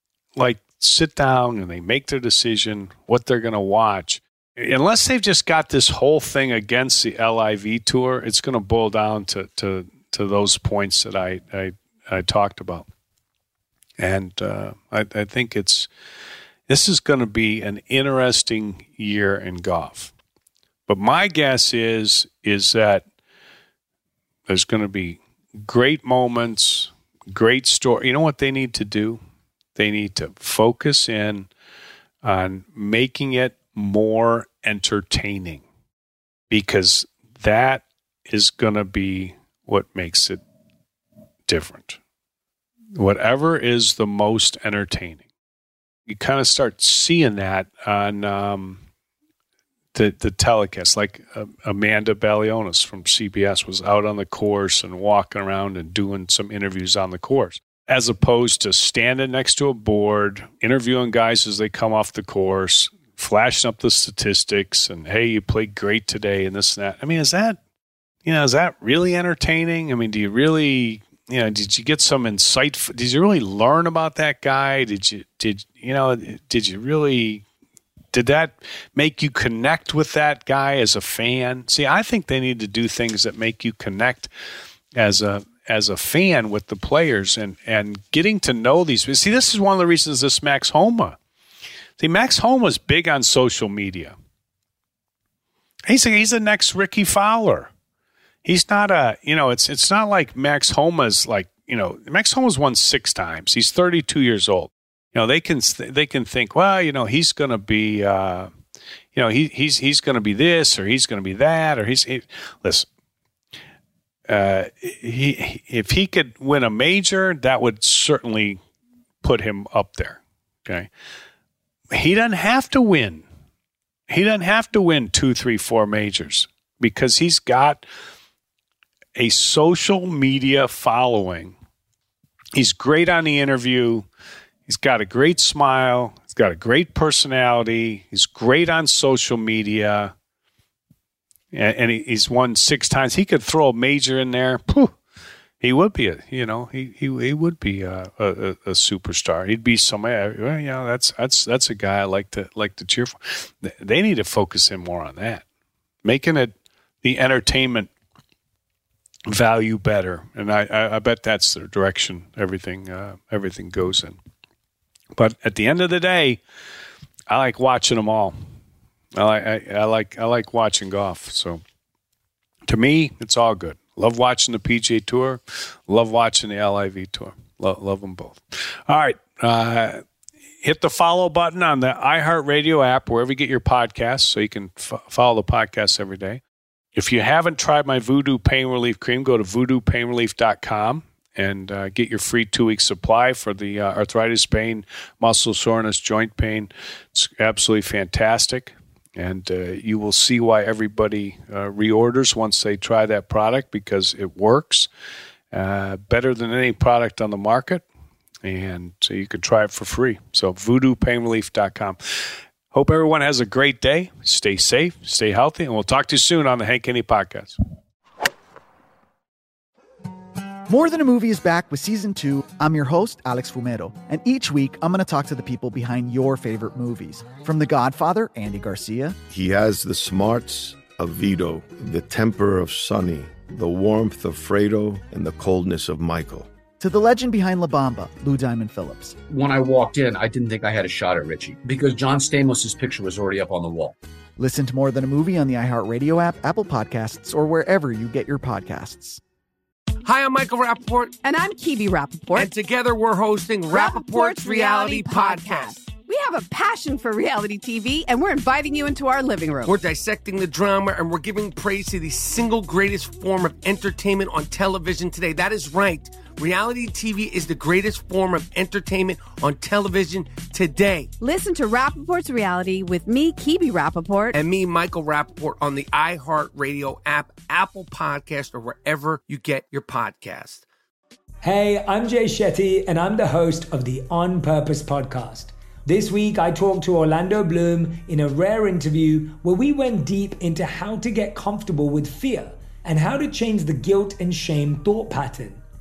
like sit down and they make their decision what they're going to watch, unless they've just got this whole thing against the LIV tour, it's going to boil down to to to those points that I I, I talked about. And uh, I, I think it's this is going to be an interesting year in golf. But my guess is is that there's going to be great moments, great story. You know what they need to do? They need to focus in on making it more entertaining because that is going to be what makes it different. Whatever is the most entertaining. You kind of start seeing that on um, the, the telecast, like uh, Amanda Balionis from CBS was out on the course and walking around and doing some interviews on the course, as opposed to standing next to a board, interviewing guys as they come off the course, flashing up the statistics and, hey, you played great today and this and that. I mean, is that, you know, is that really entertaining? I mean, do you really, you know, did you get some insight? Did you really learn about that guy? Did you, did, you know, did you really did that make you connect with that guy as a fan? See, I think they need to do things that make you connect as a as a fan with the players and and getting to know these. See, this is one of the reasons this Max Homa. See, Max Homa's big on social media. He's a, he's the next Rickie Fowler. he's not a you know it's it's not like Max Homa's like you know Max Homa's won six times. He's 32 years old. You know they can they can think well you know he's going to be uh, you know he he's he's going to be this or he's going to be that or he's he, listen. Uh, he if he could win a major, that would certainly put him up there. Okay, he doesn't have to win. He doesn't have to win two, three, four majors because he's got a social media following. He's great on the interview. He's got a great smile. He's got a great personality. He's great on social media. And he's won six times. He could throw a major in there. He would be a, you know, he he, he would be a, a, a superstar. He'd be somebody. Well, know, that's that's that's a guy I like to like to cheer for. They need to focus in more on that, making it the entertainment value better, and I, I, I bet that's the direction everything uh, everything goes in. But at the end of the day, I like watching them all. I I, I like I like watching golf. So to me, it's all good. Love watching the PGA Tour. Love watching the LIV Tour. Love, love them both. All right. Uh, hit the follow button on the iHeartRadio app, wherever you get your podcasts, so you can f- follow the podcast every day. If you haven't tried my Voodoo Pain Relief Cream, go to voodoopainrelief.com and uh, get your free two week supply for the uh, arthritis pain, muscle soreness, joint pain. It's absolutely fantastic. And uh, you will see why everybody uh, reorders once they try that product because it works uh, better than any product on the market. And so you can try it for free. So voodoopainrelief.com. Hope everyone has a great day. Stay safe, stay healthy, and we'll talk to you soon on the Hank Haney podcast. More Than a Movie is back with season two. I'm your host, Alex Fumero, and each week I'm going to talk to the people behind your favorite movies. From The Godfather, Andy Garcia. He has the smarts of Vito, the temper of Sonny, the warmth of Fredo, and the coldness of Michael to the legend behind La Bamba, Lou Diamond Phillips. When I walked in, I didn't think I had a shot at Richie because John Stamos' picture was already up on the wall. Listen to more than a movie on the iHeartRadio app, Apple Podcasts, or wherever you get your podcasts. Hi, I'm Michael Rapaport. And I'm Kibi Rapaport. And together we're hosting Rapaport's Reality, Reality Podcast. Podcast. We have a passion for reality TV, and we're inviting you into our living room. We're dissecting the drama, and we're giving praise to the single greatest form of entertainment on television today. That is right. Reality TV is the greatest form of entertainment on television today. Listen to Rapaport's Reality with me, Kibi Rapaport. And me, Michael Rapaport, on the iHeartRadio app, Apple Podcast, or wherever you get your podcast. Hey, I'm Jay Shetty, and I'm the host of the On Purpose podcast. This week, I talked to Orlando Bloom in a rare interview where we went deep into how to get comfortable with fear and how to change the guilt and shame thought pattern.